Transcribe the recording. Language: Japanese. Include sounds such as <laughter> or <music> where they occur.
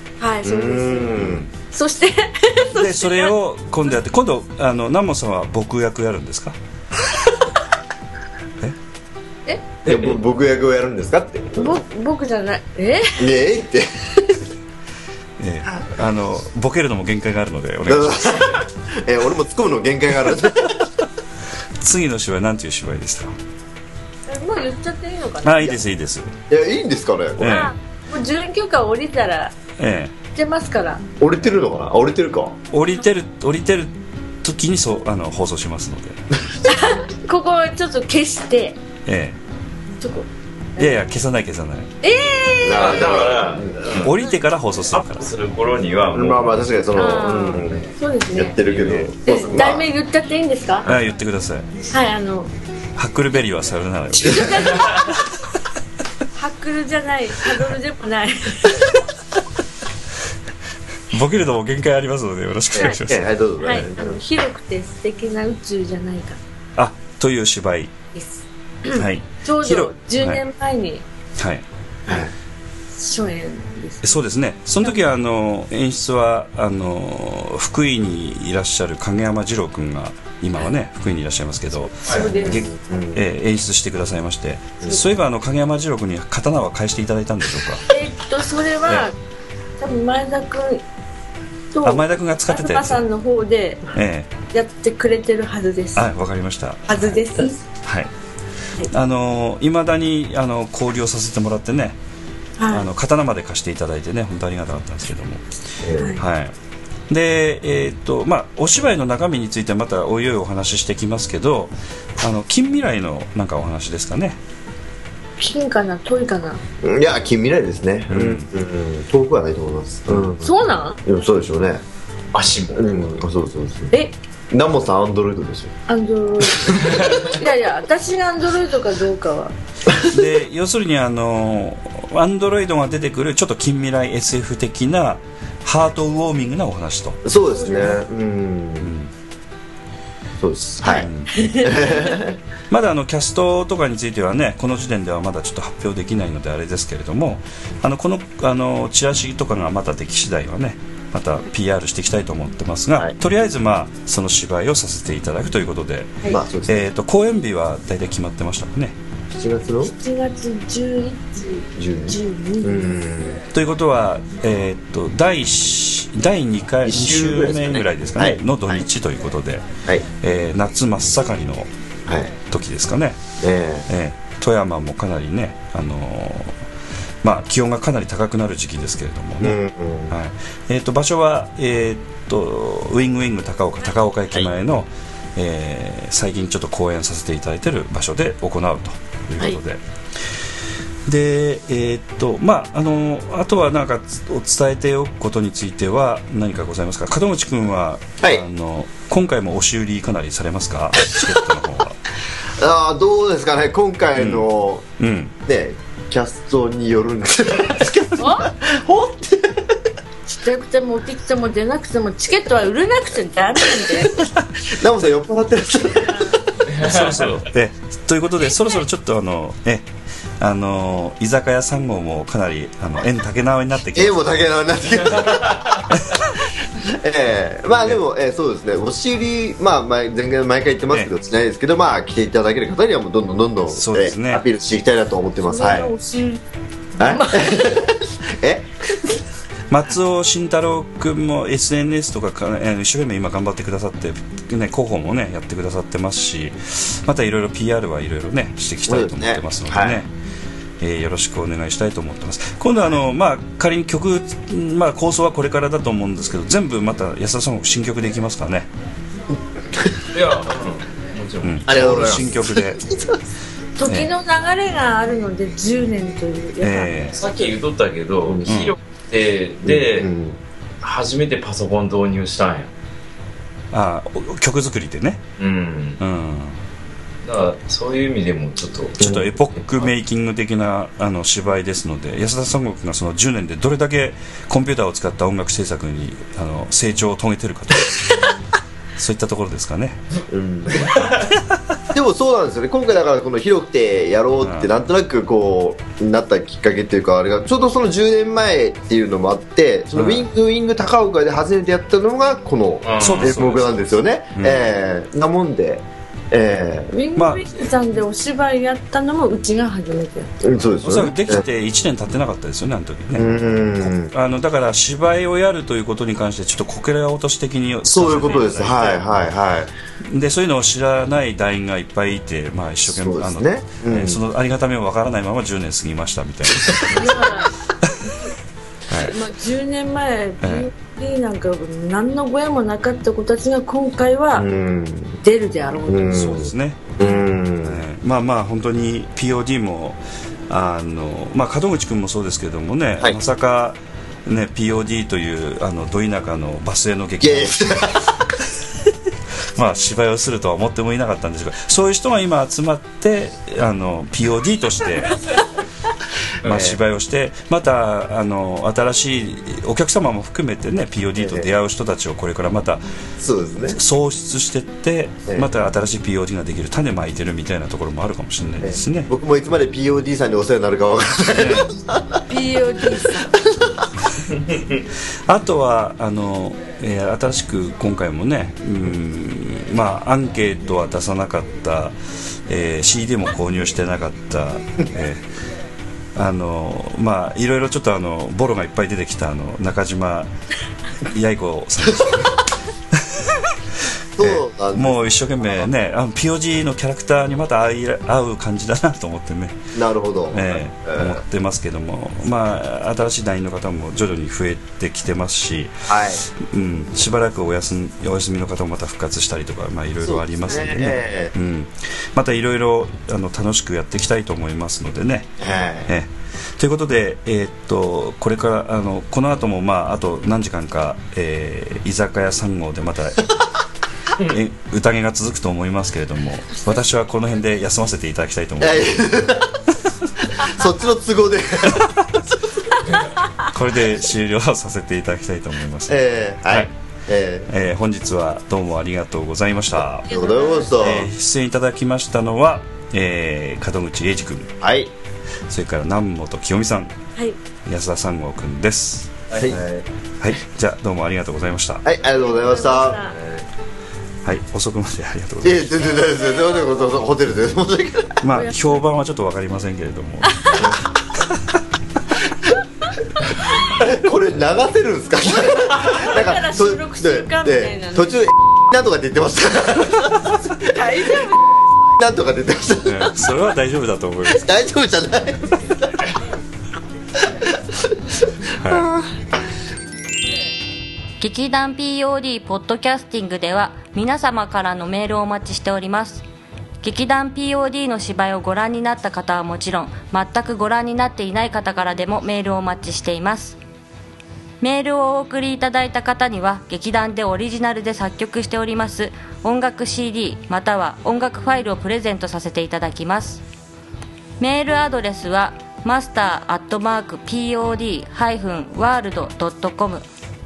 はいそううですんそしてでそれを今度やって今度あの南本さんは僕役やるんですかえええぼ僕役をやるんですかって「ぼ僕じゃないえねえ」 <laughs> ってええあのボケるのも限界があるのでお願いしますえ俺も突っ込むの限界 <laughs> がある次の芝居なんていう芝居ですかえもう言っちゃっていいのかなあいいですいいですいやいいんですかねこえれえもう準許可降りたらえ来てますから折れてるのかなあ折れてるかえ降りてる降りてる時にそうあの放送しますのでここちょっと消してえちょこえいやいや消さない消さないなるだから降りてから放送すアるッからプする頃にはほもどう、まあまあ確かにその、あーうんうんそうですやっねてるけど、えまあ題名言っちゃっていいんですかああ言ってくださいはいあのハックルベリーはさよなら <laughs> よハックルじゃないハドルでもないボケるのも限界ありますのでよろしくお願いしまええすはいどうぞ、はいあの広くて素敵な宇宙じゃないかあという芝居ですはいちょうど広10年前にはい初演ですそうですねその時はあの演出はあの福井にいらっしゃる影山二郎君が今はね福井にいらっしゃいますけど、そうですげえー演出してくださいましてそういえばあの影山二郎君に刀は返していただいたんでしょうえーっとそれは多分前田君とかあ前田君が使ってたや東つさんの方でえやってくれてるはずでえすははいわかりましたずですはいあのいまだにあの交流をさせてもらってねあはの刀まで貸していただいてね本当ありがたかったんですけどもいはい、で、えーっとまあ、お芝居の中身についてはまたおいおいお話ししてきますけどあの近未来のなんかお話ですかね、金かなトイかなうんいや近未来ですね、うんんうん遠くはないと思います、うん、そうなんでもそうでしょうね足 <laughs> もうんそうそうそうえナモさんアンドロイドでしょアンドロイドいやいや私がアンドロイドかどうかはで要するにあのアンドロイドが出てくるちょっと近未来 SF 的なハートウォーミングなお話と、そうですねうんそうですはい、うん <laughs> まだあのキャストとかについてはねこの時点ではまだちょっと発表できないのであれですけれどもあのこのあのチラシとかがまたでき次第はねまた PR していきたいと思ってますが、はいとりあえず、まあ、その芝居をさせていただくということで、はいまあそうですねえー、と公演日は大体決まってましたかね。 7月の7月11 12 12うんということは、えー、と第し第2回2一週ぐ週らいですかね目ぐらいですかね、はいの土日ということで、はいえー夏真っ盛りのはい時ですかね。えええ富山もかなりね、あのーまあ、気温がかなり高くなる時期ですけれどもえね、うんはいえー、と場所は、えー、とウィングウィング高岡高岡駅前の、えー最近ちょっと公演させていただいている場所で行うということで。でえーっとまあ、あのあとはなんかつお伝えておくことについては何かございますか門口君は、はいあの今回も押し売りかなりされますかチケットの方は、ああどうですかね今回の、うん、ねキャストによ <laughs> るんですけどあちっちゃくても大きくても出なくてもチケットは売れなくちゃダメなんでナモさん酔っ払ってらっしゃるそろそろえということでそろそろちょっとあのえあの居酒屋3号もかなりあの縁竹縄になってき絵ても竹縄になってきました <laughs> ええまあでも、ええそうですねお尻、まあ、前前回毎回言ってますけど、しないですけどまあ来ていただける方にはもうどんどんどんどん、そうですねええアピールしていきたいなと思ってますはいお尻 <laughs> ええ松尾慎太郎君も SNS とかか、えー一生懸命今頑張ってくださって、ね、広報もねやってくださってますしまたいろいろ PR はいろいろねしていきたいと思ってますのでねそうですねえーよろしくお願いしたいと思ってます今度はあの、まあ、仮に曲、まあ、構想はこれからだと思うんですけど全部また安田さんも新曲でいきますからねいや、うんもちろん、ありがとうございます新曲 <laughs> で、時の流れがあるので10年というやっぱえさっき言うとったけど、広くてで、うん初めてパソコン導入したんやー、あーお曲作りでねうんうんだからそういう意味でもちょっとちょっとエポックメイキング的なあの芝居ですので安田三国がその10年でどれだけコンピューターを使った音楽制作にあの成長を遂げてる <laughs> かとそういったところですかねうん、でもそうなんですよね今回だからこの広くてやろうってなんとなくこうなったきっかけっていうかあれがちょうどその10年前っていうのもあってそのウィングウィング高岡で初めてやったのがこのうんそうです演目なんですよね、うんえーなもんでえウィングウィッグさんでお芝居やったのもうちが初めてえそうですおそよらねくできて1年経ってなかったですよねあの時うね、んあのだから芝居をやるということに関してちょっとこけら落とし的にそういうことですはいはいはいでそういうのを知らない団員がいっぱいいて、まあ、一生懸命そうですねあのえーうんそのありがたみもわからないまま10年過ぎましたみたいまあ、10年前、え B なんか何のご縁もなかった子たちが今回はうん出るであろうと、うな、んそうですね、うんえーまあまあ本当に POD もあの、まあ、門口君もそうですけどもね、はいまさか、ね、POD というあのど田舎のバスへの劇い場やいや <laughs> まあ、芝居をするとは思ってもいなかったんですがそういう人が今集まってあの POD と <laughs> して。まあ、芝居をしてまたあの新しいお客様も含めてね POD と出会う人たちをこれからまたそうですね創出してってええまた新しい POD ができる種まいてるみたいなところもあるかもしれないですね。僕もいつまで POD さんにお世話になるか分からない POD さんあとはあの、えー新しく今回もねうん、まあ、アンケートは出さなかった、えー CD も購入してなかった、えーあのまあ、いろいろちょっとあのボロがいっぱい出てきたあの中島八重子さんですそうなんですもう一生懸命ねあの POG のキャラクターにまた合い合う感じだなと思ってね、なるほど、ええ思ってますけども、まあ、新しい団員の方も徐々に増えてきてますし、はいうん、しばらくお休みお休みの方もまた復活したりとか、まあ、いろいろありますんでねそうですねえうえん、またいろいろあの楽しくやっていきたいと思いますのでね。はえいえということで、えーっとこれからあのこの後もまああと何時間か、えー居酒屋3号でまた <laughs> え宴が続くと思いますけれども私はこの辺で休ませていただきたいと思いまはい <laughs> そっちの都合ですこれで終了させていただきたいと思います、ええははいいえええー本日はどうもありがとうございました、ありがとうござえいまーし出演いただきましたのは、えー門口英二君たはいそれから南本清美さんはい安田三郷君ですはいはいじゃあどうもありがとうございましたはいありがとうございましたはい遅くまでありがとうございまいすや全然大丈夫です全然大丈夫ですホテルで申し訳ないまあ評判はちょっとわかりませんけれどもこれ流せるんですかなんだから収録しようかみたいなね途中 <laughs> なんとか出てました大丈 <laughs> なんとか出てましたうんそれは大丈夫だと思います大丈夫じゃない劇団 POD ポッドキャスティングでは皆様からのメールをお待ちしております劇団 POD の芝居をご覧になった方はもちろん全くご覧になっていない方からでもメールをお待ちしていますメールをお送りいただいた方には劇団でオリジナルで作曲しております音楽 CD または音楽ファイルをプレゼントさせていただきますメールアドレスはマスター @pod-world.com